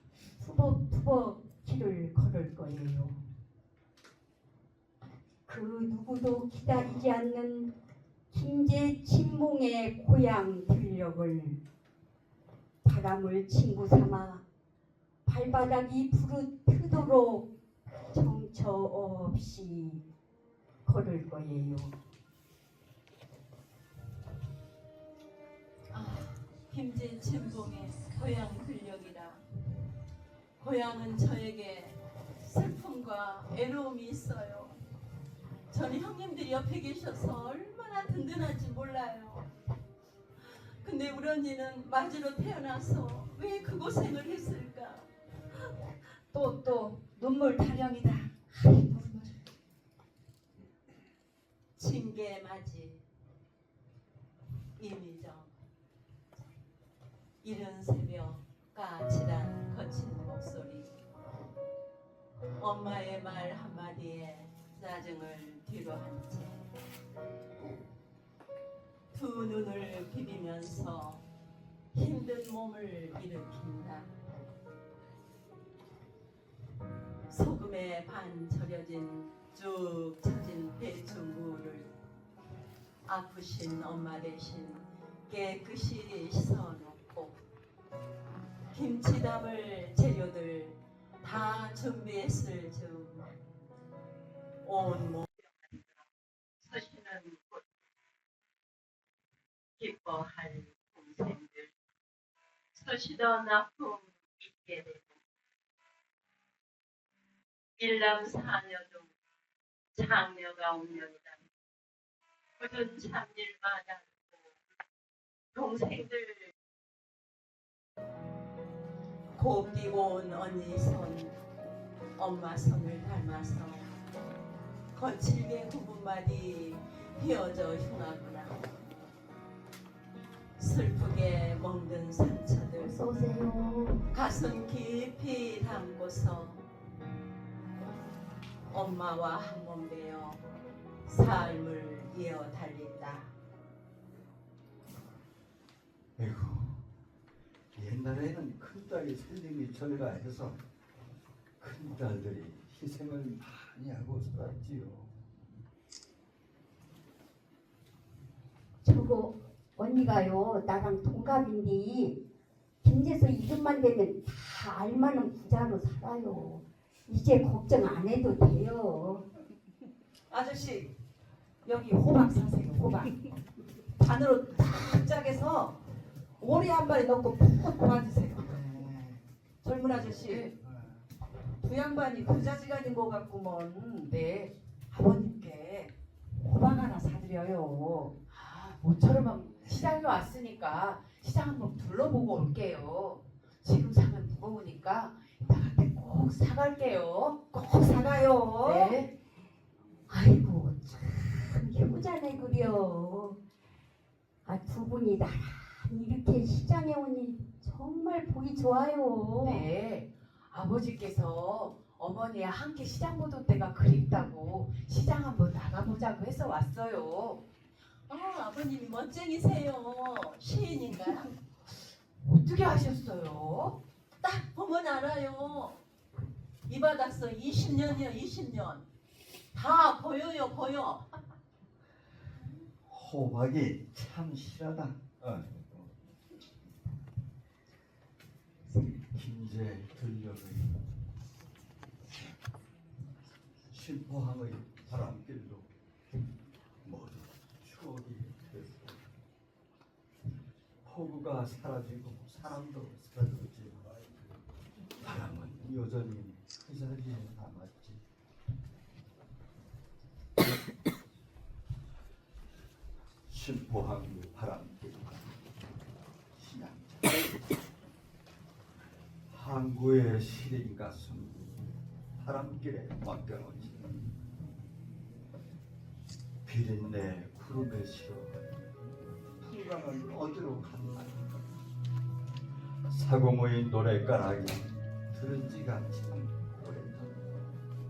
투벅투벅 길을 걸을 거예요. 그 누구도 기다리지 않는 김제 친몽의 고향 들녘을 바람을 친구 삼아 발바닥이 부르트도록 정처 없이 걸을 거예요. 김제 진봉의 고향 근력이라. 고향은 저에게 슬픔과 애로움이 있어요. 저는 형님들이 옆에 계셔서 얼마나 든든한지 몰라요. 근데 우리 언니는 마주로 태어나서 왜 그 고생을 했을까? 또또 눈물 타령이다. 징계 맞이 이미정 이른 새벽 까칠한 거친 목소리. 엄마의 말 한마디에 짜증을 뒤로 한 채. 두 눈을 비비면서 힘든 몸을 일으킨다. 소금에 반 절여진 쭉 처진 배추물을 아프신 엄마 대신 깨끗이 씻어놓고 김치 담을 재료들 다 준비했을 즈음온 몸 서시는 곳 기뻐할 동생들. 서시던 아픔 잊게 되고 일남 사녀도 장녀가 운명이다. 굳은 참일 마다 동생들 곱디고 온 언니 손, 엄마 손을 닮아서 거칠게 구분마디 휘어져 흉하구나. 슬프게 멍든 상처들 오세요. 가슴 깊이 담고서 엄마와 한 몸 되어 삶을 이어 달린다. 아이고 옛날에는 큰딸이 살림이 절가해서 큰딸들이 희생을 많이 하고 살았지요. 저거 언니가요 나랑 동갑인데 김제서 이름만 되면 다 알만한 부자로 살아요. 이제 걱정 안 해도 돼요. 아저씨 여기 호박 사세요. 호박. 반으로 딱 짜게서 오리 한 마리 넣고 푹 도와주세요. 젊은 아저씨 두 양반이 부자지간인 것 같구먼. 네. 아버님께 호박 하나 사드려요. 아, 모처럼 시장에 왔으니까 시장 한번 둘러보고 올게요. 지금 사면 무거우니까 이따가 때꼭 사갈게요. 꼭 사가요. 네. 아이고 참 효자네 그려. 아 두 분이 나란히 이렇게 시장에 오니 정말 보기 좋아요. 네. 아버지께서 어머니와 함께 시장 보던 때가 그립다고 시장 한번 나가보자고 해서 왔어요. 아, 아버님이 멋쟁이세요. 시인인가? 어떻게 하셨어요? 딱 보면 알아요. 이 바닥서 20년이요, 20년. 다 보여요, 보여. 호박이 참 실하다. 어. 김제 들녘의 신포항의 바람길로 모두 추억이 됐어. 호구가 사라지고 사람도 사라졌지. 바람은 여전히 그 자리에 남았지. 신포항의 바람길 신양자 항구의 시린 가슴 바람길에 맡겨놓지는 비린내 구름에 실어 풍광은 어디로 갔나? 사고모의 노래가락이 들은 지가 참 오래전